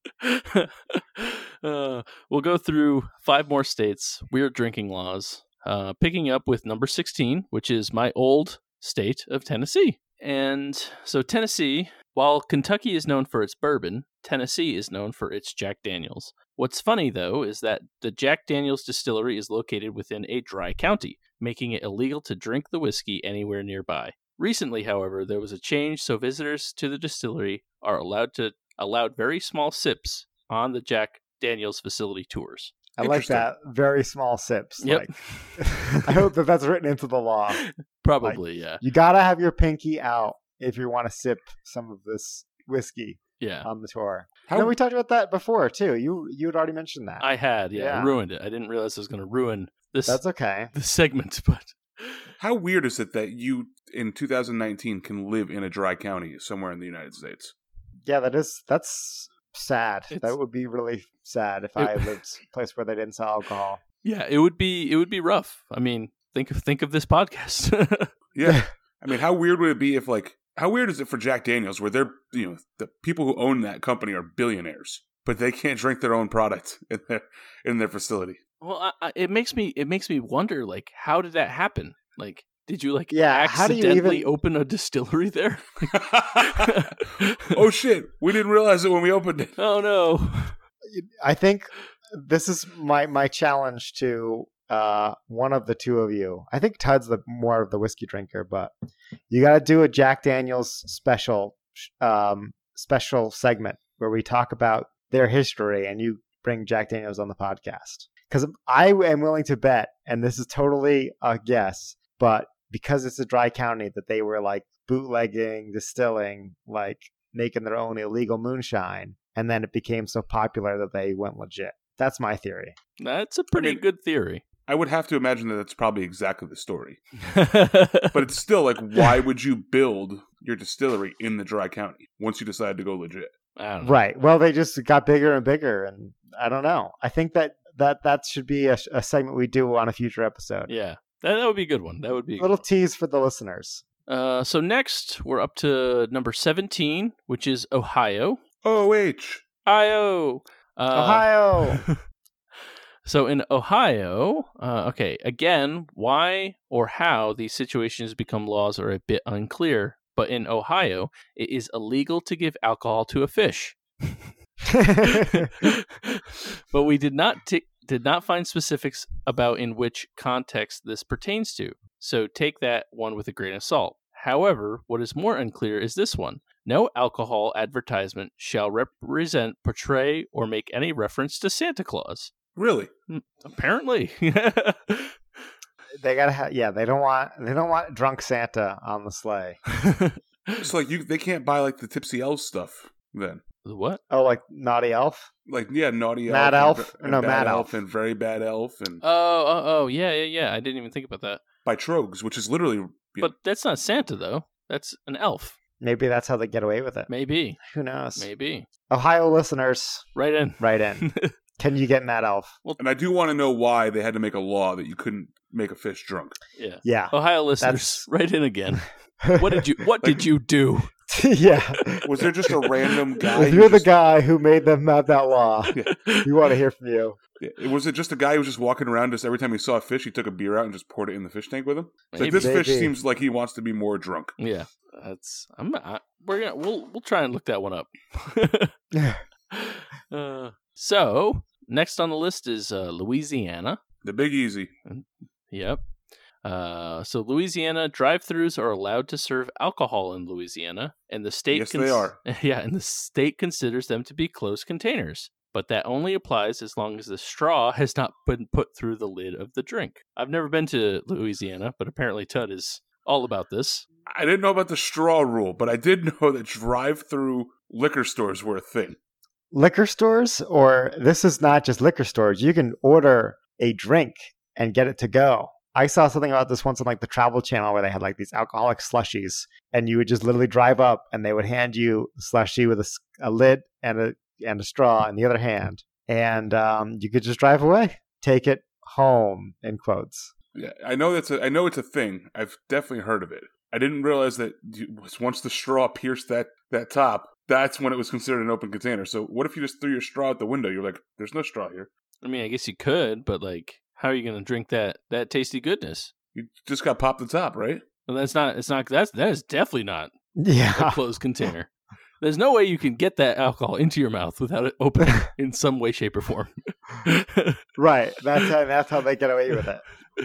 uh, we'll go through five more states, weird drinking laws, uh, picking up with number 16, which is my old state of Tennessee. And so, Tennessee, while Kentucky is known for its bourbon, Tennessee is known for its Jack Daniels. What's funny, though, is that the Jack Daniels distillery is located within a dry county, making it illegal to drink the whiskey anywhere nearby. Recently, however, there was a change so visitors to the distillery are allowed to allowed very small sips on the Jack Daniels facility tours. I like Interesting. that. Very small sips. Yep. Like, I hope that that's written into the law. Probably, yeah. You gotta have your pinky out if you want to sip some of this whiskey Yeah. on the tour. How- no, we talked about that before too. You you had already mentioned that. I had, yeah, Yeah. I ruined it. I didn't realize I was going to ruin this that's okay. this segment, but How weird is it that you in 2019 can live in a dry county somewhere in the United States? Yeah, that is that's sad. It's- that would be really sad if It- I lived a place where they didn't sell alcohol. Yeah, it would be it would be rough. I mean, think of think of this podcast. Yeah. I mean, how weird would it be if like how weird is it for Jack Daniels where they're you know the people who own that company are billionaires, but they can't drink their own product in their in their facility. well, I, I, it makes me it makes me wonder like how did that happen? Like did you like Yeah, how do you accidentally even- open a distillery there? oh shit, we didn't realize it when we opened it. oh no. I think this is my my challenge to uh one of the two of you. I think Tud's the more of the whiskey drinker, but you got to do a Jack Daniel's special um special segment where we talk about their history and you bring Jack Daniel's on the podcast. Cuz I am willing to bet and this is totally a guess, but because it's a dry county that they were like bootlegging, distilling, like making their own illegal moonshine, and then it became so popular that they went legit. That's my theory. That's a pretty mean- good theory. I would have to imagine that that's probably exactly the story. but But it's still like why would you build your distillery in the dry county once you decide to go legit? I don't know. Right. Well, they just got bigger and bigger, and I don't know. I think that that that should be a, a segment we do on a future episode. Yeah. That, that would be a good one. That would be a good Little one. tease for the listeners. Uh, so next we're up to number 17, which is Ohio. Oh, H. Io. Uh, Ohio. So in Ohio, uh, okay, again, why or how these situations become laws are a bit unclear, but in Ohio, it is illegal to give alcohol to a fish. but we did not ti- did not find specifics about in which context this pertains to. So take that one with a grain of salt. However, what is more unclear is this one. No alcohol advertisement shall represent, portray, or make any reference to Santa Claus. Really? Apparently. they gotta have. Yeah, they don't want they don't want drunk Santa on the sleigh. It's like you they can't buy like the Tipsy Elf stuff then. what? Oh, like naughty elf. Like yeah, naughty Mad elf, Elf? and, and No, bad Mad elf, Elf. and very bad elf and Oh, oh, oh, yeah, yeah, yeah. I didn't even think about that. by Trogs, which is literally. you know, But that's not Santa though. That's an elf. Maybe that's how they get away with it. Maybe. Who knows? Maybe. Ohio listeners, Right in. write in. Can you get Mad Elf? and I do want to know why they had to make a law that you couldn't make a fish drunk. yeah. Yeah. Ohio listeners, That's- right in again. What did you what did you do? yeah. Was there just a random guy? If who you're the just- guy who made them have that law, we want to hear from you. Yeah, Was it just a guy who was just walking around? Just every time he saw a fish, he took a beer out and just poured it in the fish tank with him. It's Like Maybe. this fish Maybe. seems like he wants to be more drunk. Yeah, that's I'm. I, we're gonna we'll we'll try and look that one up. uh, so next on the list is uh, Louisiana. The Big Easy. Yep. Uh, so Louisiana drive-throughs are allowed to serve alcohol in Louisiana, and the state Yes, they are. Yeah, and the state considers them to be closed containers, but that only applies as long as the straw has not been put through the lid of the drink. I've never been to Louisiana, but apparently Tud is all about this. I didn't know about the straw rule, but I did know that drive-through liquor stores were a thing. Liquor stores, or this is not just liquor stores. You can order a drink and get it to go. I saw something about this once on like the Travel Channel where they had like these alcoholic slushies, and you would just literally drive up and they would hand you a slushie with a, s- a lid and a and a straw in the other hand, and um, you could just drive away, take it home in quotes. Yeah, I know that's a, I know it's a thing. I've definitely heard of it. I didn't realize that you- was- once the straw pierced that that top, that's when it was considered an open container. So what if you just threw your straw out the window? You're like, there's no straw here. I mean, I guess you could, but like, how are you going to drink that that tasty goodness? You just got popped the top, right? Well, that's not. It's not. That's that is definitely not a Yeah, closed container. There's no way you can get that alcohol into your mouth without it opening in some way, shape, or form. right. That's how, that's how they get away with it.